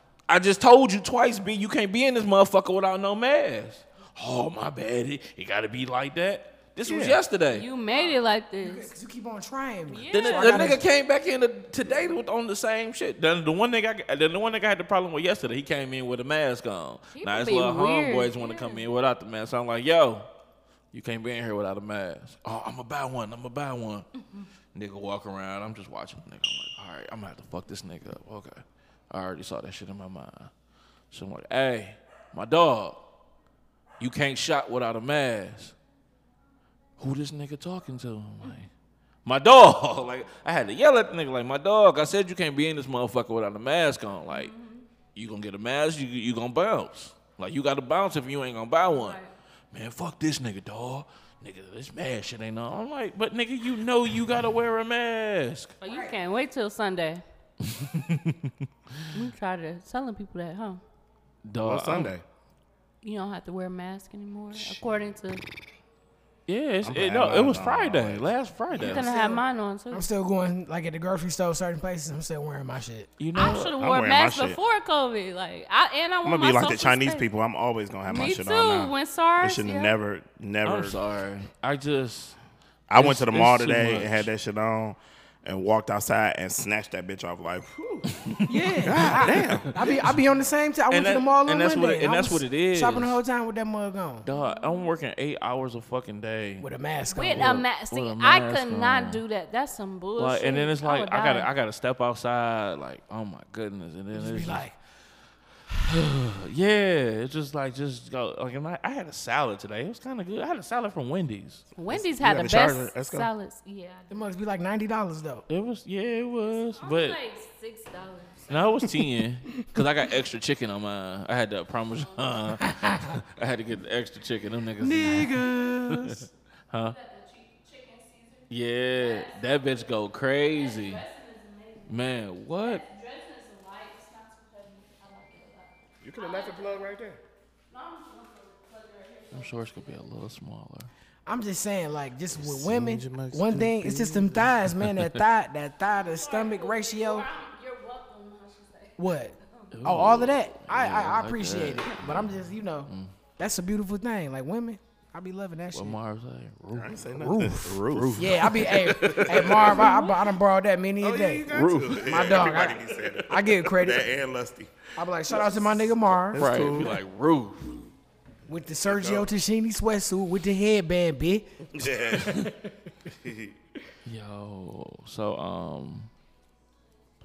I just told you twice, B. You can't be in this motherfucker without no mask. Oh my bad, it, it gotta be like that. This was Yeah. yesterday. you made it like this. Cause you keep on trying me. the, Yeah. the nigga came back in the, today with, on the same shit. The, the one nigga, I, the, the one nigga I had the problem with yesterday. He came in with a mask on. People now his be little weird, homeboys want to come yeah. in without the mask. I'm like, yo, You can't be in here without a mask. Oh, I'm gonna buy one. I'm gonna buy one. Mm-hmm. nigga walk around. I'm just watching. Nigga, I'm like, all right, I'm gonna have to fuck this nigga up. Okay, I already saw that shit in my mind. So I'm like, hey, my dog, you can't shot without a mask. Who this nigga talking to? I'm like, my dog. Like I had to yell at the nigga. Like my dog. I said you can't be in this motherfucker without a mask on. Like you gonna get a mask. You you gonna bounce. Like you got to bounce if you ain't gonna buy one. Man, fuck this nigga, dog. Nigga, this mask shit ain't on. I'm like, but nigga, you know you gotta wear a mask. But you can't wait till Sunday. we try to telling people that, huh? Dog, on I'm- Sunday. You don't have to wear a mask anymore, according to. Yeah, it's, I'm it, glad no, it I'm was not Friday, always. last Friday. I'm gonna have mine on too. I'm still going like at the grocery store, certain places. I'm still wearing my shit. You know, I should have I'm wore wearing masks my shit. before COVID. Like I and I I'm want gonna my be like the social Chinese space. people. I'm always gonna have my Me shit too. on. now. When It SARS, should yeah. never, never. I'm sorry. I just I went to the It's- mall it's too today much. and had that shit on and walked outside and snatched that bitch off. Like, whew, Yeah, Oh damn. I, I be I be on the same time. I went And to the that- mall on and that's what Monday. it- and I that's was what it is. Shopping the whole time with that mug on, dog. I'm working eight hours a fucking day. with a mask on. With With a a- mask, see, with a I mask could not on. do that. That's some bullshit. Like, and then it's I like would I, gotta die. I gotta step outside. Like, oh my goodness. And then Just it's be just- uh, like, yeah, it's just like just go. Like, and I, I had a salad today. It was kind of good. I had a salad from Wendy's. Wendy's had the got best the charger. Let's go. salads. Yeah, I it must be like ninety dollars though. It was yeah, it was. do. But like six dollars. no, it was ten because I got extra chicken on mine. I had the parmesan. I had to get the extra chicken. Them niggas. Niggas. Yeah, that bitch go crazy. Man, what? You could have left the plug right there. I'm sure it's gonna be a little smaller. I'm just saying, like, just with women, you must one thing it's just them thighs, man. That thigh, that thigh to stomach ratio. You're welcome. I should say. What? Oh, all of that. I I, I I like Mm. appreciate it, but I'm just you know, that's a beautiful thing. Like women, I be loving that shit. What Marv say? Roof. I ain't say nothing. Roof. Roof. Yeah, I be hey, hey Marv, I, I, bu- I done borrowed that many a Oh, yeah, you day. got Roof. to. My Yeah, dog, everybody I- be saying that. I give That credit. and Lusty. I be like, shout out to my nigga Marv Right. Be like roof. with the Sergio Tashini sweatsuit with the headband, bitch. Yeah. Yo. So um.